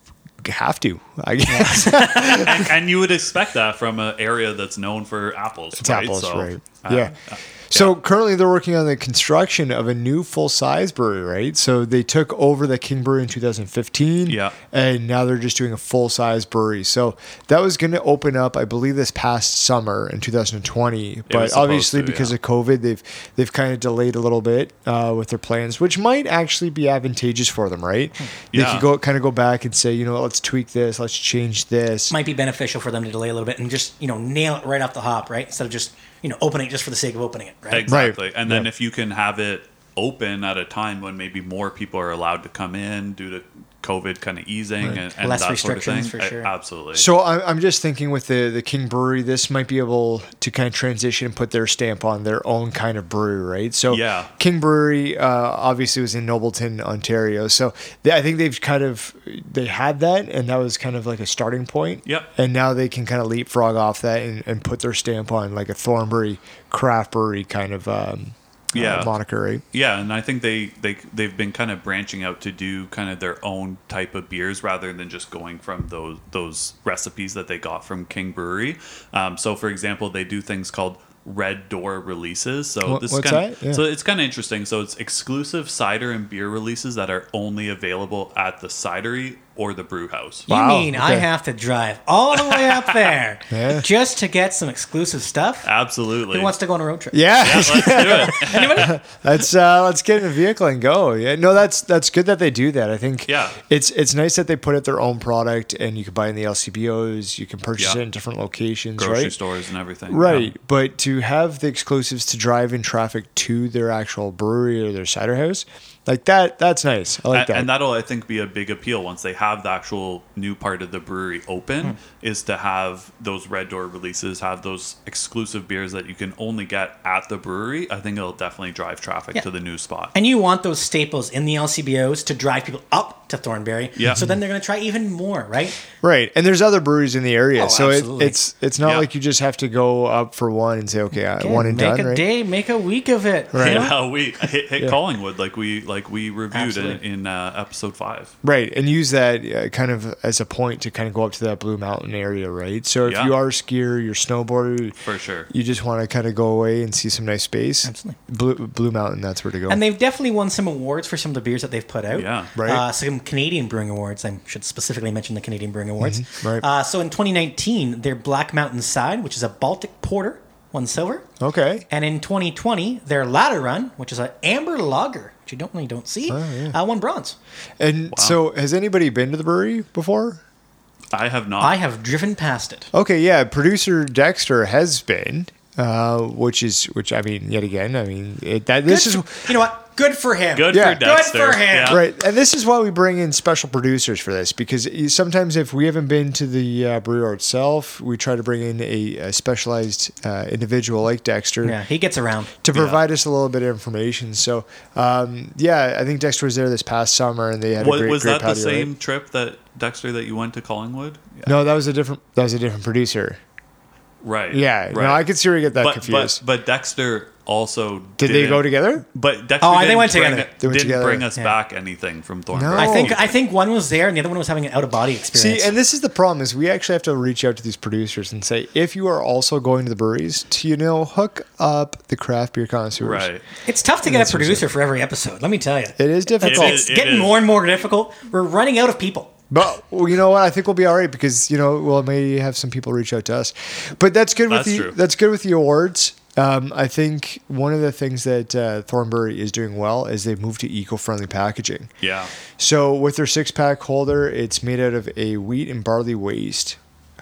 have to, I guess. and, and you would expect that from an area that's known for apples. It's right? apples, So, right? uh, yeah. So currently they're working on the construction of a new full size brewery, right? So they took over the King Brewery in 2015. Yeah. And now they're just doing a full size brewery. So that was going to open up, I believe, this past summer in 2020. But supposed obviously to, because yeah. of COVID, they've they've kind of delayed a little bit uh, with their plans, which might actually be advantageous for them, right? They Yeah. could go kind of go back and say, you know, let's tweak this, let's change this. might be beneficial for them to delay a little bit and just you know nail it right off the hop, right? Instead of just you know opening it just for the sake of opening it, right? Exactly. Right. And then Yeah. if you can have it open at a time when maybe more people are allowed to come in due to COVID kind of easing and, and Less that sort restrictions for of thing. sure. Uh, Absolutely. So I'm, I'm just thinking with the, the King Brewery, this might be able to kind of transition and put their stamp on their own kind of brewery, right? So Yeah. King Brewery uh, obviously was in Nobleton, Ontario. So they, I think they've kind of they had that, and that was kind of like a starting point. Yep. And now they can kind of leapfrog off that and, and put their stamp on like a Thornbury craft brewery kind of um, uh, Yeah. moniker, right? yeah, and I think they they they've been kind of branching out to do kind of their own type of beers rather than just going from those those recipes that they got from King Brewery. Um, so, for example, they do things called red door releases. So What- this what's is kind of that? Yeah. so it's kind of interesting. So it's exclusive cider and beer releases that are only available at the cidery or the brew house. You Wow, mean I okay. have to drive all the way up there Yeah. just to get some exclusive stuff? Absolutely. Who wants to go on a road trip? Yeah, Let's do it. let's uh, let's get in a vehicle and go. Yeah, no, that's that's good that they do that. I think Yeah. it's it's nice that they put out their own product and you can buy in the LCBOs, you can purchase Yeah. it in different locations, Grocery right? stores and everything. Right, but to have the exclusives to drive in traffic to their actual brewery or their cider house, like that, that's nice. I like A- that. And that'll, I think, be a big appeal once they have the actual new part of the brewery open. Hmm. Is to have those red door releases, have those exclusive beers that you can only get at the brewery. I think it'll definitely drive traffic Yeah. to the new spot. And you want those staples in the LCBOs to drive people up to Thornberry. Yeah. So then they're going to try even more, right? right, and there's other breweries in the area, Oh, so it, absolutely. it's it's not Yeah. like you just have to go up for one and say, okay, I one and make done. a right? day, make a week of it. Right. you know? Yeah, we hit, hit Collingwood like we like we reviewed in, Absolutely. in uh, episode five. Right, and use that uh, kind of as a point to kind of go up to that Blue Mountain area, right? So if Yeah. you are a skier, you're a snowboarder, For sure. you just want to kind of go away and see some nice space. Absolutely. Blue, Blue Mountain, that's where to go. And they've definitely won some awards for some of the beers that they've put out. Oh. Yeah. Right. Uh, some Canadian Brewing Awards. I should specifically mention the Canadian Brewing Awards. Mm-hmm. right. Uh, so in 2019, their Black Mountain Side, which is a Baltic Porter, won silver. okay, And in 2020, their Ladder Run, which is an amber lager, which you don't really don't see, Oh, uh, won bronze. and so has anybody been to the brewery before? I have not. I have driven past it. Okay, yeah, producer Dexter has been, uh, which is which. I mean, yet again, I mean it, that this Good is for- you know what? Good for him. good Yeah. for Good Dexter. for him. Yeah. right, and this is why we bring in special producers for this because you- sometimes if we haven't been to the uh, brewer itself, we try to bring in a, a specialized uh, individual like Dexter Yeah, he gets around. to provide us a little bit of information. So, um, yeah, I think Dexter was there this past summer, and they had Was, a great, was great that the patio, right? same trip that Dexter that you went to Collingwood? Yeah. No, that was a different. That was a different producer. Right. Yeah, Right. no, I could see where you get that but, confused. But, but Dexter also Did they go didn't- together? But Dexter Oh, they didn't went bring, together. They Didn't went together. bring us Yeah. back anything from Thornberry. No. I think Oh. I think one was there and the other one was having an out of body See, experience. and this is the problem is we actually have to reach out to these producers and say, if you are also going to the breweries, to you know, hook up the craft beer connoisseurs. right. it's tough to get a That's what I'm saying. producer for every episode. Let me tell you, It is It's, difficult. it's It getting is. more and more difficult. We're running out of people. But well, you know what? I think we'll be all right because you know we'll maybe have some people reach out to us. But that's good with That's the true. that's good with the awards. Um, I think one of the things that uh, Thornbury is doing well is they've moved to eco-friendly packaging. Yeah. So with their six-pack holder, it's made out of a wheat and barley waste.